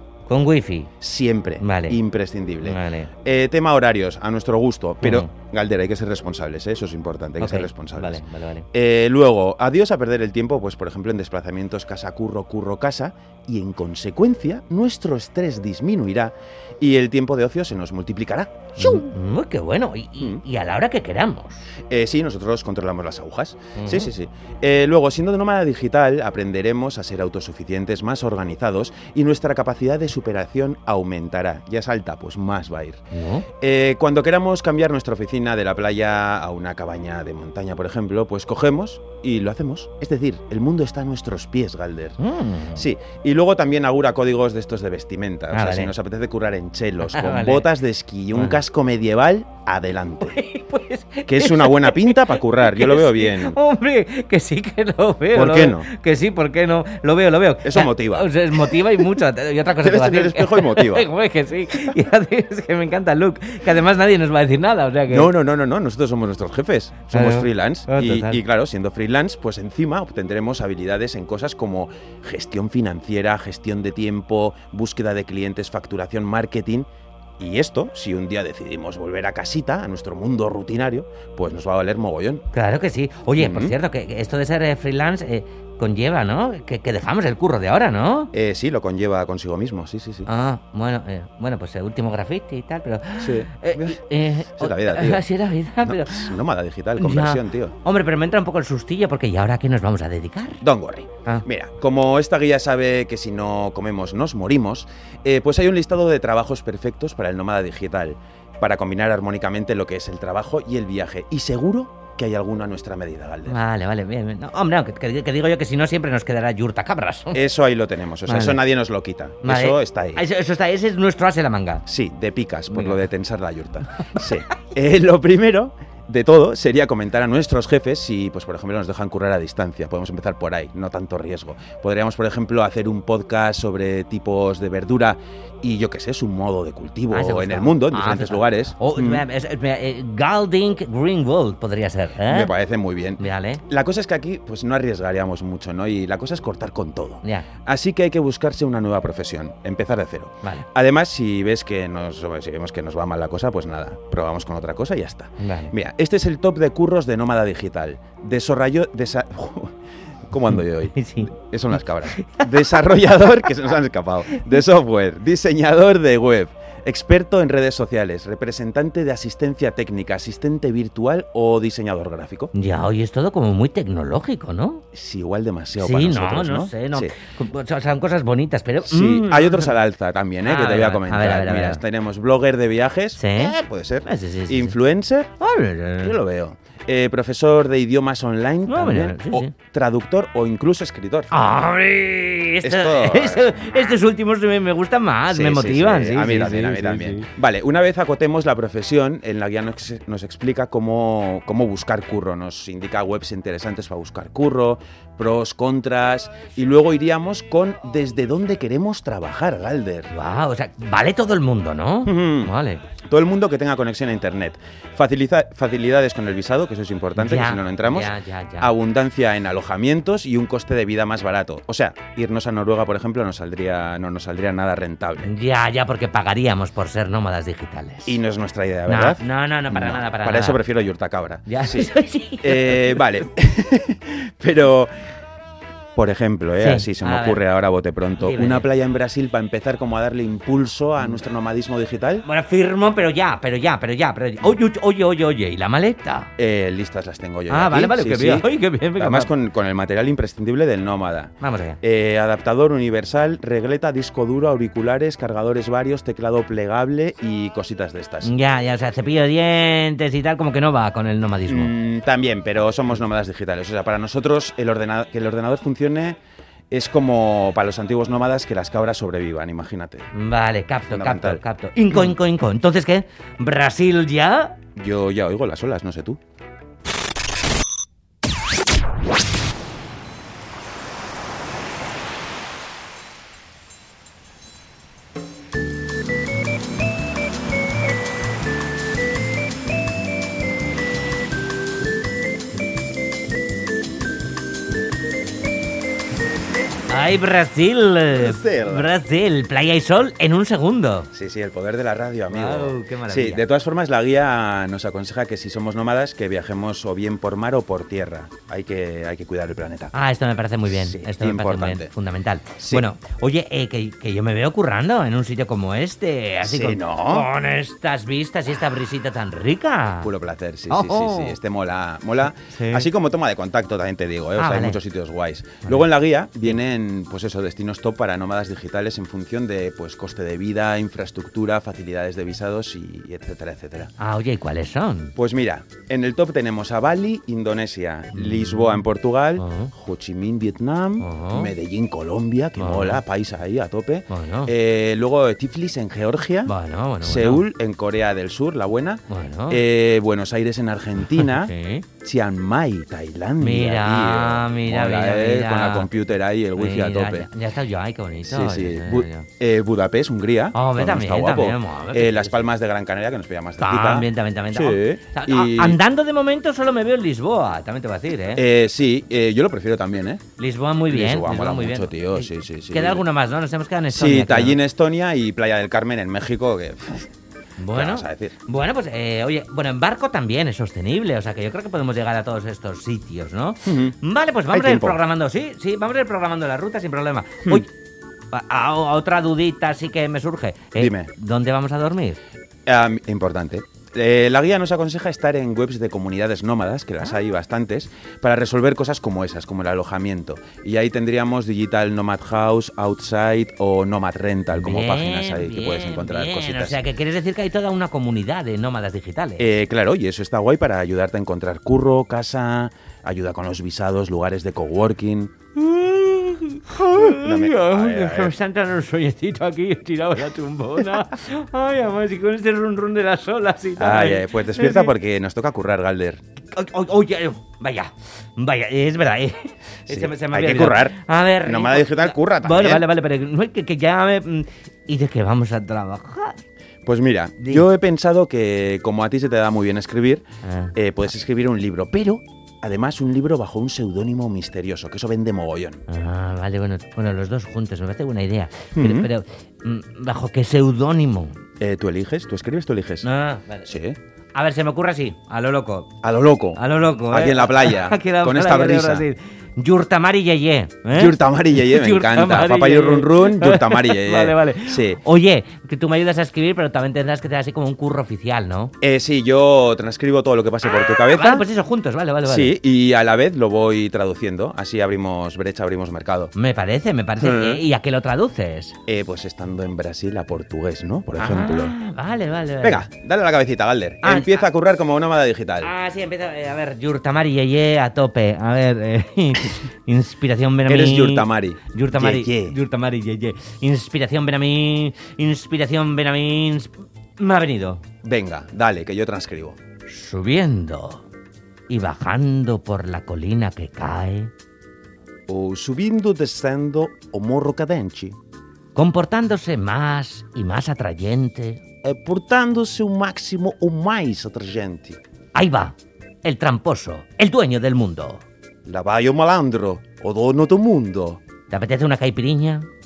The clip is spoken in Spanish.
Con wifi. Siempre. Vale. Imprescindible. Vale. Eh, tema horarios, a nuestro gusto. Pero, Ujú. Galdera, hay que ser responsables, ¿eh? eso es importante, hay que Ok, ser responsables. Vale, vale, vale. Eh, luego, adiós a perder el tiempo, pues por ejemplo en desplazamientos casa-curro, curro-casa, y en consecuencia nuestro estrés disminuirá y el tiempo de ocio se nos multiplicará. Mm, uy, qué bueno. Y, y- Mm. y a la hora que queramos. Eh, sí, nosotros controlamos las agujas. Sí, Ujú. sí, sí. Eh, luego, siendo de nómada digital, aprenderemos a ser autosuficientes, más organizados y nuestra capacidad de superación aumentará. Ya salta, pues más va a ir. ¿No? Eh, cuando queramos cambiar nuestra oficina de la playa a una cabaña de montaña, por ejemplo, pues cogemos y lo hacemos. Es decir, el mundo está a nuestros pies, Galder. Mm. Sí, y luego también augura códigos de estos de vestimenta. O Ah, sea, vale. si nos apetece currar en chelos, Ah, con vale. botas de esquí y un Vale. casco medieval, adelante. Pues, Que es una buena pinta para currar, yo lo que veo sí, bien. Hombre, que sí que lo veo. ¿Por lo qué veo. no? Que sí, ¿por qué no? Lo veo, lo veo. Eso motiva. o sea, es motiva y mucho. Y otra cosa te Te ves voy a en el decir. espejo y motiva. Joder, que sí. Y es que me encanta el look. Que además nadie nos va a decir nada. O sea que. No, no, no, no, no, nosotros somos nuestros jefes, somos Claro. freelance. Ah, y, total. y claro, siendo freelance, pues encima obtendremos habilidades en cosas como gestión financiera, gestión de tiempo, búsqueda de clientes, facturación, marketing. Y esto, si un día decidimos volver a casita, a nuestro mundo rutinario, pues nos va a valer mogollón. Claro que sí. Oye, por Mm. cierto, que que esto de ser eh, freelance eh, conlleva, ¿no? Que, que dejamos el curro de ahora, ¿no? Eh, sí, lo conlleva consigo mismo, sí, sí, sí. Ah, bueno, eh, bueno, pues eh, último graffiti y tal, pero. Sí. Eh, eh, Así es la vida, tío. Así es la vida, No, pero. pss, nómada digital, conversión, Ya. tío. Hombre, pero me entra un poco el sustillo porque ¿y ahora a qué nos vamos a dedicar? Don't worry. Ah. Mira, como esta guía sabe que si no comemos nos morimos, eh, pues hay un listado de trabajos perfectos para el nómada digital, para combinar armónicamente lo que es el trabajo y el viaje. Y seguro que hay alguno a nuestra medida, Galder. Vale, vale, bien. bien. No, hombre, no, que, que- que digo yo que si no siempre nos quedará yurta cabras. Eso ahí lo tenemos, o sea, Vale. eso nadie nos lo quita. Vale. Eh, Ah, Eso está ahí. Eso, eso está, ese es nuestro as en la manga. Sí, de picas, por Venga. lo de tensar la yurta. Sí. Eh, lo primero de todo sería comentar a nuestros jefes si, pues, por ejemplo, nos dejan currar a distancia. Podemos empezar por ahí, no tanto riesgo. Podríamos, por ejemplo, hacer un podcast sobre tipos de verdura y yo qué sé, su modo de cultivo Ah, eso en está. el mundo, en Ah, diferentes eso está. lugares. O, Mm, espera, es- espera, eh, Galding Greenwald podría ser, ¿eh? Me parece muy bien. Vale, La cosa es que aquí, pues, no arriesgaríamos mucho, ¿no? Y la cosa es cortar con todo. ya, Así que hay que buscarse una nueva profesión, empezar de cero. vale, Además, si ves que nos, si vemos que nos va mal la cosa, pues nada, probamos con otra cosa y ya está. vale. Mira, este es el top de curros de Nómada Digital. Desarrollo... desa- ¿Cómo ando yo hoy? Sí. Eh, Son las cabras. Desarrollador, que se nos han escapado, de software, diseñador de web, experto en redes sociales, representante de asistencia técnica, asistente virtual o diseñador gráfico. Ya, hoy es todo como muy tecnológico, ¿no? Sí, igual demasiado para Sí, nosotros, no, ¿no, no sé, no. Sí. O sea, Son cosas bonitas, pero. Sí, Mm. hay otros al alza también, ¿eh? A que te ver, voy a a ver, comentar. a ver, a ver, a Mira, ver. tenemos blogger de viajes. Sí. Eh, puede ser. Ah, sí, sí, sí, sí. Influencer. Yo lo veo. Eh, profesor de idiomas online Ah, mira, también, sí, o sí. Ah, traductor o incluso escritor. ¡Ay! Esto- Esto- esto- estos últimos me, me gustan más, Sí, ah, me sí, motivan. sí. sí, a mí sí, también, sí, a mí sí, también. sí. Vale, una vez acotemos la profesión, en la guía nos, nos explica cómo, cómo buscar curro. Nos indica webs interesantes para buscar curro, pros, contras. Y luego iríamos con desde dónqueremos trabajar, Galder. Guau, o sea, vale todo el mundo, ¿no? Ujú. Vale. Todo el mundo que tenga conexión a internet. Faciliza- facilidades con el visado, que eso es importante, Ya, que si no, no entramos. ya, ya, ya. Abundancia en alojamientos y un coste de vida más barato. O sea, irnos a Noruega, por ejemplo, nos saldría, no nos saldría nada rentable. Ya, ya, porque pagaríamos por ser nómadas digitales. Y no es nuestra idea, No, ¿verdad? no, no, no, para nada, para Para eso nada. prefiero Yurta Cabra. Ya, Sí. sí. Eh, vale. Pero Por ejemplo, ¿eh? Sí, así se me a ver. ocurre ahora bote pronto. Dime. Mm. Una playa en Brasil para empezar como a darle impulso a nuestro nomadismo digital. Bueno, firmo, pero ya, pero ya, pero ya, pero ya. Oye, oye, oye, oye, oye, ¿y la maleta? Eh, listas las tengo yo. Ah, aquí. vale, vale, qué bien. Ay, qué bien, venga, Además va. con, con el material imprescindible del nómada. Vamos allá. Eh, adaptador universal, regleta, disco duro, auriculares, cargadores varios, teclado plegable y cositas de estas. Ya, ya, o sea, cepillo de dientes y tal, como que no va con el nomadismo. Mm, también, pero somos nómadas digitales. O sea, para nosotros el ordena- que el ordenador funcione es como para los antiguos nómadas que las cabras sobrevivan, imagínate. Vale, capto, capto, Fundamental. capto. Inco, inco, inco. Entonces, ¿qué? ¿Brasil ya? Yo ya oigo las olas, no sé tú. ¡Ay, Brasil! Brasil. Brasil, playa y sol en un segundo. Sí, sí, el poder de la radio, amigo. Guau, qué maravilla. Sí, de todas formas, la guía nos aconseja que si somos nómadas, que viajemos o bien por mar o por tierra. Hay que, hay que cuidar el planeta. Ah, esto me parece muy bien. Sí, esto me parece muy importante. bien, fundamental. Sí. Bueno, oye, eh, que, que yo me veo currando en un sitio como este, así Sí, con, ¿no? con estas vistas y esta brisita tan rica. Puro placer, sí, Ojo. sí, sí, sí. Este mola, mola. Oh. Sí. Así como toma de contacto, también te digo, ¿eh? O Ah, sea, vale. hay muchos sitios guays. Luego en la guía vienen, pues eso, destinos top para nómadas digitales en función de, pues, coste de vida, infraestructura, facilidades de visados y y etcétera, etcétera. Ah, oye, ¿y cuáles son? Pues mira, en el top tenemos a Bali, Indonesia, Lisboa en Portugal, Mm. Ajá. Ho Chi Minh, Vietnam, Ajá. Medellín, Colombia, que Ajá. mola, país ahí a tope. Bueno. Eh, luego Tiflis en Georgia, Bueno, bueno, bueno. Seúl en Corea del Sur, la buena. Bueno. Eh, Buenos Aires en Argentina, Sí. Chiang Mai, Tailandia. Mira, tío. mira, Mola, mira, eh, mira. Con la computer ahí, el wifi a Mira, tope. Ya, ya está yo, ay, qué bonito. Sí, ya sí. está Bu- yo. eh, Budapest, Hungría. Hombre, también también, está guapo. también, mola, qué Eh, Las chulo. Palmas de Gran Canaria, que nos pilla más cerquita. También, también, también. Sí. Ah, ah, Y- Andando de momento solo me veo en Lisboa, también te voy a decir, ¿eh? Eh, sí, eh, yo lo prefiero también, ¿eh? Lisboa muy bien. Lisboa mola muy mucho, bien. tío, Eh, sí, sí, sí. Queda alguno más, ¿no? Nos hemos quedado en Estonia. Sí, creo, ¿no? Tallín, Estonia y Playa del Carmen en México, que pff, ¿Qué Bueno, vas a decir? bueno, pues eh, oye, bueno, en barco también es sostenible, o sea que yo creo que podemos llegar a todos estos sitios, ¿no? Ujú. Vale, pues vamos Hay a ir tiempo. Hmm. programando, sí, sí, vamos a ir programando la ruta sin problema. Oye, a, a- a otra dudita sí que me surge. Eh, Dime. ¿Dónde vamos a dormir? ah, importante. Eh, la guía nos aconseja estar en webs de comunidades nómadas, que Ah. las hay bastantes, para resolver cosas como esas, como el alojamiento. Y ahí tendríamos Digital Nomad House, Outside o Nomad Rental, como Bien, páginas ahí que puedes bien, encontrar bien. cositas. O sea que quieres decir que hay toda una comunidad de nómadas digitales. Eh, claro, y eso está guay para ayudarte a encontrar curro, casa, ayuda con los visados, lugares de coworking. Dame- Ay, a ver, Dios, a ver. me están dando un sueñecito aquí, tirado a la tumbona. Ay, además, y con este run run de las olas y tal. Ay, ay, pues despierta porque nos toca currar, Galder. O- o- Oye, eh, vaya, vaya, es verdad. eh. Sí, Se me- se me hay había que olvidado. currar. A ver. Nómada hijo, digital curra Vale, también. vale, vale, pero no es que, que ya me- mm, ¿Y de qué vamos a trabajar? Pues mira, yo he pensado que como a ti se te da muy bien escribir, Ah. eh, puedes escribir un libro, pero además un libro bajo un seudónimo misterioso, que eso vende mogollón. Ah, vale, bueno, bueno, los dos juntos, me parece buena idea. Pero, Ujú. pero, mm, ¿bajo qué seudónimo? Eh, ¿Tú eliges? ¿Tú escribes? ¿Tú eliges? Ah, vale. Sí. A ver, se me ocurre así, a lo loco. A lo loco. A lo loco, ¿eh? Aquí en la playa, Aquí en la con playa esta de brisa. Brasil. Yurtamari Yeye. ¿eh? Yurtamari Yeye, me Yurtamari encanta. Papayo Yeye. Run Run, Yurtamari Yeye. Vale, vale. Sí. Oye, que tú me ayudas a escribir, pero también tendrás que tener así como un curro oficial, ¿no? Eh, sí, yo transcribo todo lo que pase por tu cabeza. Vale, pues eso, juntos, vale, vale, vale. Sí, y a la vez lo voy traduciendo. Así abrimos brecha, abrimos mercado. Me parece, me parece. Mm. Eh, ¿Y a qué lo traduces? Eh, pues estando en Brasil a portugués, ¿no? Por ejemplo. Ah, vale, vale, vale. Venga, dale a la cabecita, Galder. Ah, Empieza a currar como nómada digital. Ah, sí, empieza. eh, a ver, Yurtamari Yeye a tope. A ver, eh, inspiración ven a mí. Eres Yurtamari. Yurtamari. Yeye. Yurtamari Yeye. Inspiración ven a mí. Inspiración ven a mí. ins- Me ha venido. Venga, dale, que yo transcribo. Subiendo y bajando por la colina que cae, O subindo, descendo, o morro cadente. comportándose más y más atrayente. eh, Portándose o máximo o mais atragente. Ahí va, el tramposo, el dueño del mundo. Lá vai o malandro, o dono do mundo. ¿Te apetece una caipiriña?